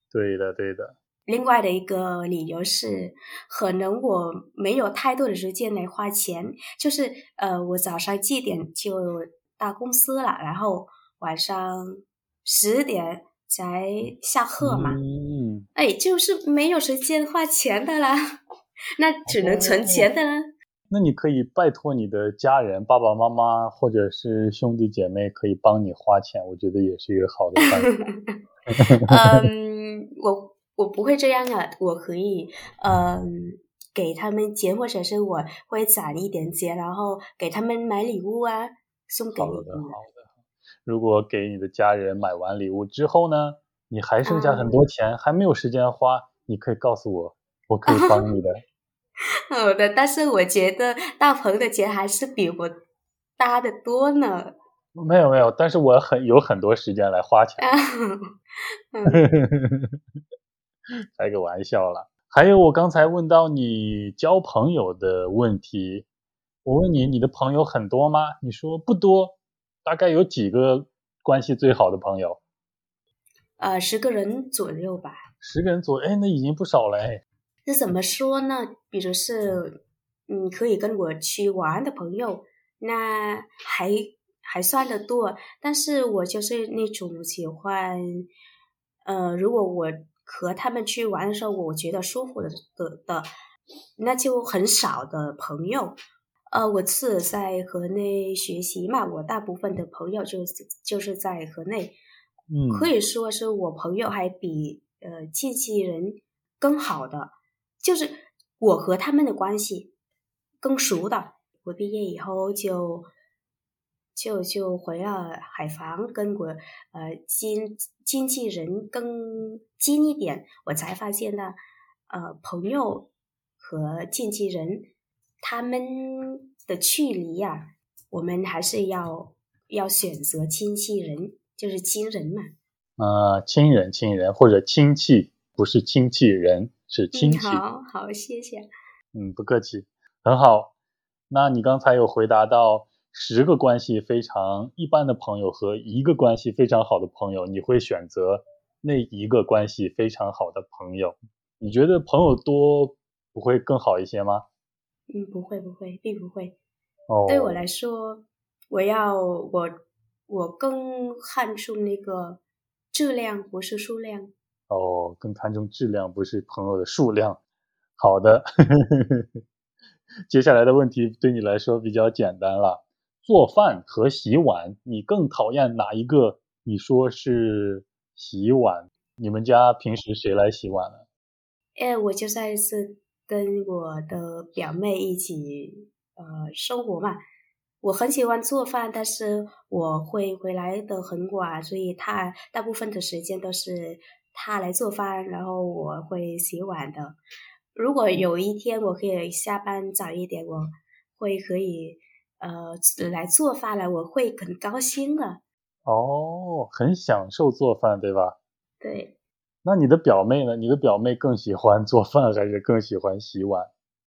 对的，对的。另外的一个理由是，可能我没有太多的时间来花钱，就是呃，我早上七点就到公司了，然后晚上十点才下课嘛，嗯。哎，就是没有时间花钱的啦， 那只能存钱的啦。那你可以拜托你的家人、爸爸妈妈或者是兄弟姐妹，可以帮你花钱，我觉得也是一个好的办法。哦 嗯，我我不会这样啊，我可以嗯给他们钱，或者是我会攒一点钱，然后给他们买礼物啊，送给好礼的，好物。的。如果给你的家人买完礼物之后呢，你还剩下很多钱，还没有时间花，你可以告诉我，我可以帮你的。好的，但是我觉得大鹏的钱还是比我大的多呢。 没有没有，但是我很有很多时间来花钱。啊， 开个玩笑啦。还有，我刚才问到你交朋友的问题，我问你，你的朋友很多吗？你说不多，大概有几个关系最好的朋友？呃，十个人左右吧。十个人左右，哎，那已经不少了哎。那怎么说呢？比如是，嗯，可以跟我去玩的朋友，那还还算得多。但是我就是那种喜欢，呃，如果我和他们去玩的时候，我觉得舒服的的的，那就很少的朋友。呃，我是在河内学习嘛，我大部分的朋友就是就是在河内，嗯，可以说是我朋友还比呃亲戚人更好的，就是我和他们的关系更熟的。我毕业以后就就就回了海防，跟我呃亲亲戚人更近一点，我才发现呢，呃，朋友和亲戚人他们的距离呀、我们还是要要选择亲戚人，就是亲人嘛。啊、亲人、亲人或者亲戚，不是亲戚人，是亲戚。嗯、好好，谢谢。嗯，不客气，很好。那你刚才有回答到十个关系非常一般的朋友和一个关系非常好的朋友，你会选择那一个关系非常好的朋友。你觉得朋友多不会更好一些吗？嗯，不会不会，并不会。哦，对我来说，我要我我更看重那个质量，不是数量。哦，更看重质量，不是朋友的数量。好的， 接下来的问题对你来说比较简单了。做饭和洗碗，你更讨厌哪一个？你说是洗碗，你们家平时谁来洗碗呢？哎，我就算是跟我的表妹一起呃生活嘛，我很喜欢做饭，但是我会回来的很晚，所以她大部分的时间都是她来做饭，然后我会洗碗的。如果有一天我可以下班早一点，我会可以呃来做饭了，我会很高兴啊的。哦，很享受做饭，对吧？对， 那你的表妹呢？你的表妹更喜欢做饭还是更喜欢洗碗？